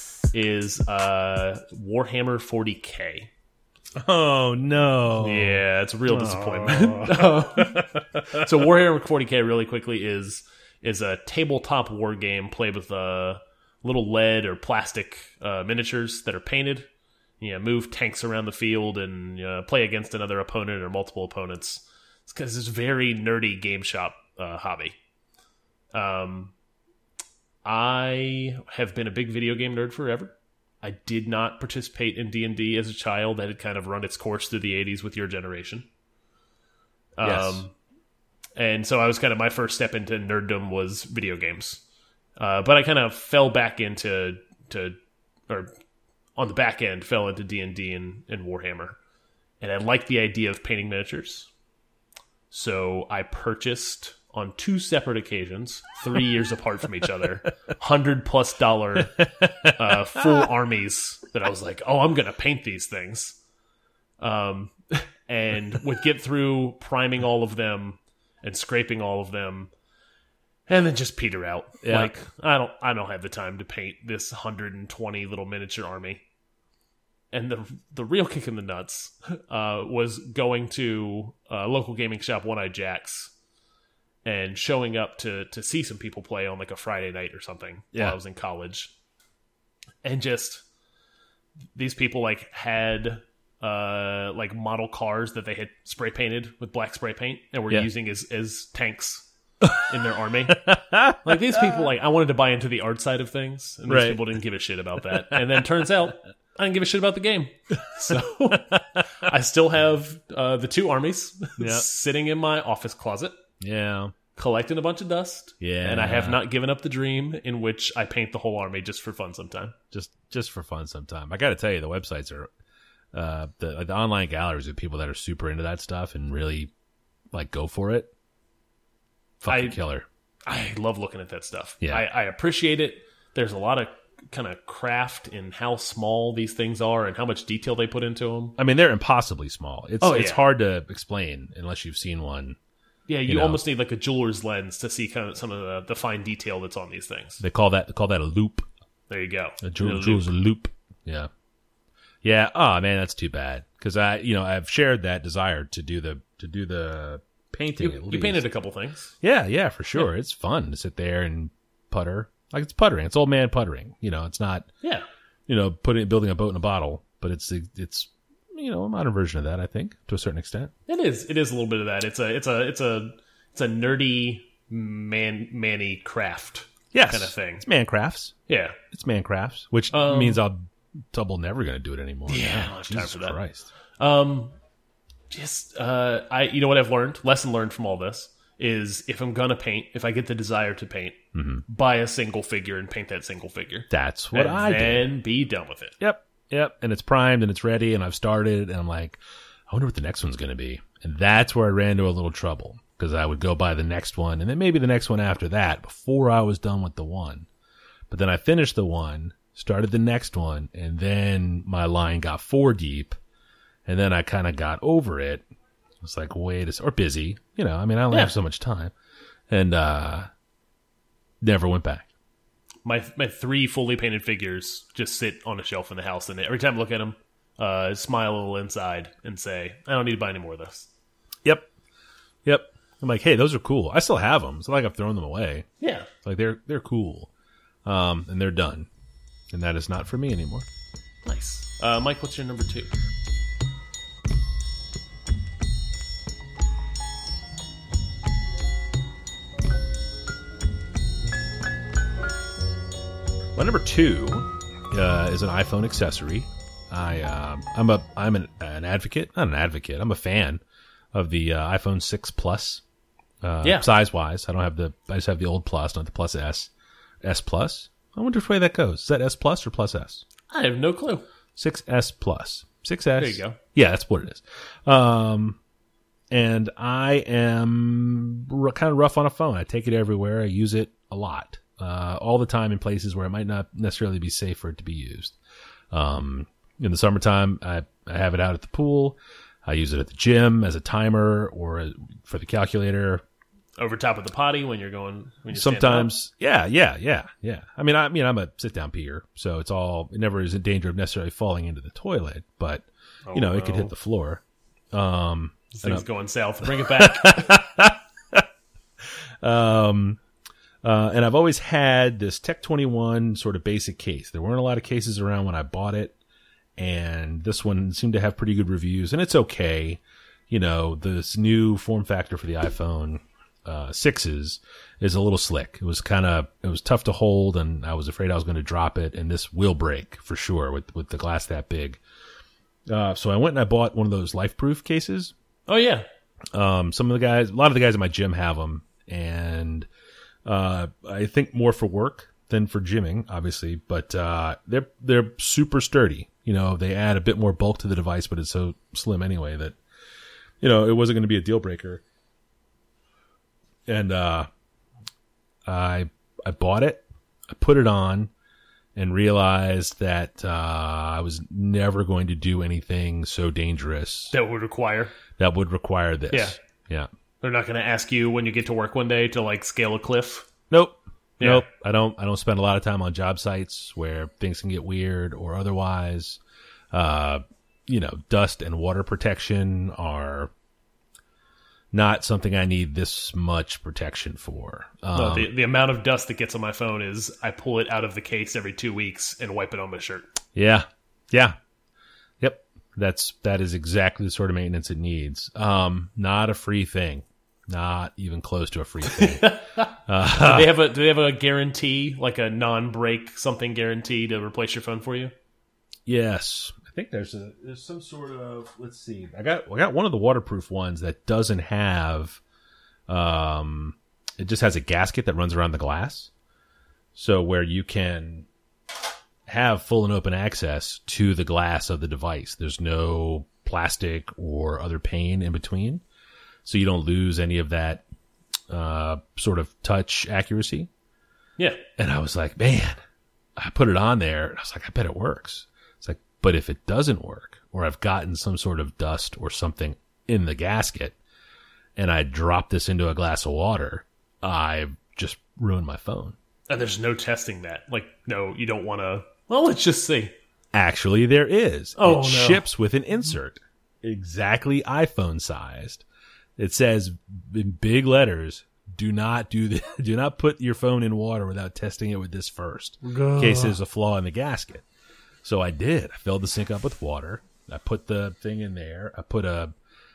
is uh, Warhammer 40k. Oh no. Yeah, it's a real disappointment. so Warhammer 40k really quickly is is a tabletop war game played with uh, little lead or plastic uh, miniatures that are painted. You know, move tanks around the field and uh, play against another opponent or multiple opponents. It's because it's a very nerdy game shop uh, hobby. Um, I have been a big video game nerd forever. I did not participate in D and D as a child. That had kind of run its course through the '80s with your generation. Yes. Um, and so I was kind of my first step into nerddom was video games. Uh, but I kind of fell back into to or on the back end fell into D and D and and Warhammer, and I liked the idea of painting miniatures. So I purchased on two separate occasions, three years apart from each other, hundred plus dollar uh, full armies that I was like, oh, I'm gonna paint these things, um, and would get through priming all of them and scraping all of them, and then just peter out. Yeah. Like I don't, I don't have the time to paint this 120 little miniature army. And the the real kick in the nuts uh, was going to a local gaming shop, One Eye Jacks, and showing up to to see some people play on like a Friday night or something Yeah. while I was in college, and just these people like had uh like model cars that they had spray painted with black spray paint and were Yeah. using as as tanks in their army. like these people like I wanted to buy into the art side of things and these Right. people didn't give a shit about that. And then turns out I didn't give a shit about the game. So I still have uh the two armies Yeah. sitting in my office closet Yeah. collecting a bunch of dust. Yeah. And I have not given up the dream in which I paint the whole army just for fun sometime. Just just for fun sometime. I got to tell you the websites are uh the like the online galleries of people that are super into that stuff and really like go for it. Fucking I- killer. I love looking at that stuff. Yeah. I, I appreciate it. There's a lot of kind of craft in how small these things are and how much detail they put into them. I mean, they're impossibly small. It's Oh, it's yeah. hard to explain unless you've seen one. Yeah, you, know. almost need like a jeweler's lens to see kind of some of the, the fine detail that's on these things. They call that they call that a loop. There you go. A jewel, Little jewel's loop. Yeah. Yeah. Oh man, that's too bad. Because I, you know, I've shared that desire to do the to do the painting. You, you painted a couple things. Yeah, yeah, for sure. It's fun to sit there and putter. Like it's puttering. It's old man puttering. You know, it's not Yeah. you know putting building a boat in a bottle, but it's it's you know a modern version of that. I think to a certain extent. It is. It is a little bit of that. It's a. It's a. It's a. It's a nerdy man manny craft. yes, kind of thing. It's Mancrafts. Yeah. It's Mancrafts, which Um, means I'll double never going to do it anymore. Yeah, now. don't time Jesus for that. Christ. Um, just uh, I you know what I've learned lesson learned from all this is if I'm gonna paint, if I get the desire to paint, buy a single figure and paint that single figure. That's what and I did. then be done with it. Yep, yep. And it's primed and it's ready, and I've started, and I'm like, I wonder what the next one's going to be. And that's where I ran into a little trouble because I would go buy the next one, and then maybe the next one after that before I was done with the one. But then I finished the one, started the next one, and then my line got four deep, and then I kind of got over it. It's like, wait, a or busy, you know. I mean, I only Yeah. have so much time, and uh never went back. My my three fully painted figures just sit on a shelf in the house, and every time I look at them, uh, I smile a little inside and say, I don't need to buy any more of this. Yep, yep. I'm like, hey, those are cool. I still have them. It's not like I've thrown them away. Yeah. Like they're they're cool, um, and they're done, and that is not for me anymore. Nice. Uh, Mike, what's your number two? My number two uh, is an iPhone accessory. I uh, I'm a I'm an, an advocate, not an advocate. I'm a fan of the uh, iPhone six Plus. Uh, Yeah. Size wise, I don't have the. I just have the old Plus, not the Plus S. S Plus. I wonder which way that goes. Is that S Plus or Plus S? I have no clue. 6S Plus. 6S. There you go. Yeah, that's what it is. Um, and I am kind of rough on a phone. I take it everywhere. I use it a lot, uh, all the time in places where it might not necessarily be safe for it to be used. Um, in the summertime, I, I have it out at the pool. I use it at the gym as a timer or for the calculator. Over top of the potty when you're going. When you're. Sometimes, yeah, yeah, yeah, yeah. I mean, I, mean, I'm a sit down peer, so it's all it never is in danger of necessarily falling into the toilet, but you know, it could hit the floor. Um, thing's going south. Bring it back. um, uh, and I've always had this Tech 21 sort of basic case. There weren't a lot of cases around when I bought it, and this one seemed to have pretty good reviews, and it's okay. You know, this new form factor for the iPhone uh, sixes is a little slick. It was kind of it was tough to hold, and I was afraid I was going to drop it, and this will break for sure with with the glass that big. Uh, so I went and I bought one of those LifeProof cases. oh yeah. Um, some of the guys, a lot of the guys at my gym have them, and uh, I think more for work than for gymming, obviously. But uh, they're they're super sturdy. You know, they add a bit more bulk to the device, but it's so slim anyway that you know it wasn't going to be a deal breaker. And uh, I I bought it, I put it on, and realized that uh, I was never going to do anything so dangerous That would require. that would require this. Yeah. Yeah. They're not going to ask you when you get to work one day to like scale a cliff. Nope. Yeah. Nope. I don't I don't spend a lot of time on job sites where things can get weird or otherwise. Uh you know, dust and water protection are not something I need this much protection for. Um, No, the, the amount of dust that gets on my phone is I pull it out of the case every two weeks and wipe it on my shirt. Yeah. Yeah. Yep. That's that is exactly the sort of maintenance it needs. Um not a free thing. Not even close to a free thing. do they have a do they have a guarantee, like a non-break something guarantee to replace your phone for you? Yes, I think there's a there's some sort of let's see. I got I got one of the waterproof ones that doesn't have, um, it just has a gasket that runs around the glass, so where you can have full and open access to the glass of the device. There's no plastic or other pane in between, so you don't lose any of that uh, sort of touch accuracy. Yeah. And I was like, man, I put it on there. And I was like, I bet it works. It's like, but if it doesn't work, or I've gotten some sort of dust or something in the gasket, and I drop this into a glass of water, I've just ruined my phone. And there's no testing that. Like, no, you don't want to. Well, let's just see. Actually, there is. Oh, it no. ships with an insert, exactly iPhone sized. It says in big letters, "Do not do this. Do not put your phone in water without testing it with this first, in case there's a flaw in the gasket." So I did. I filled the sink up with water. I put the thing in there. I put a,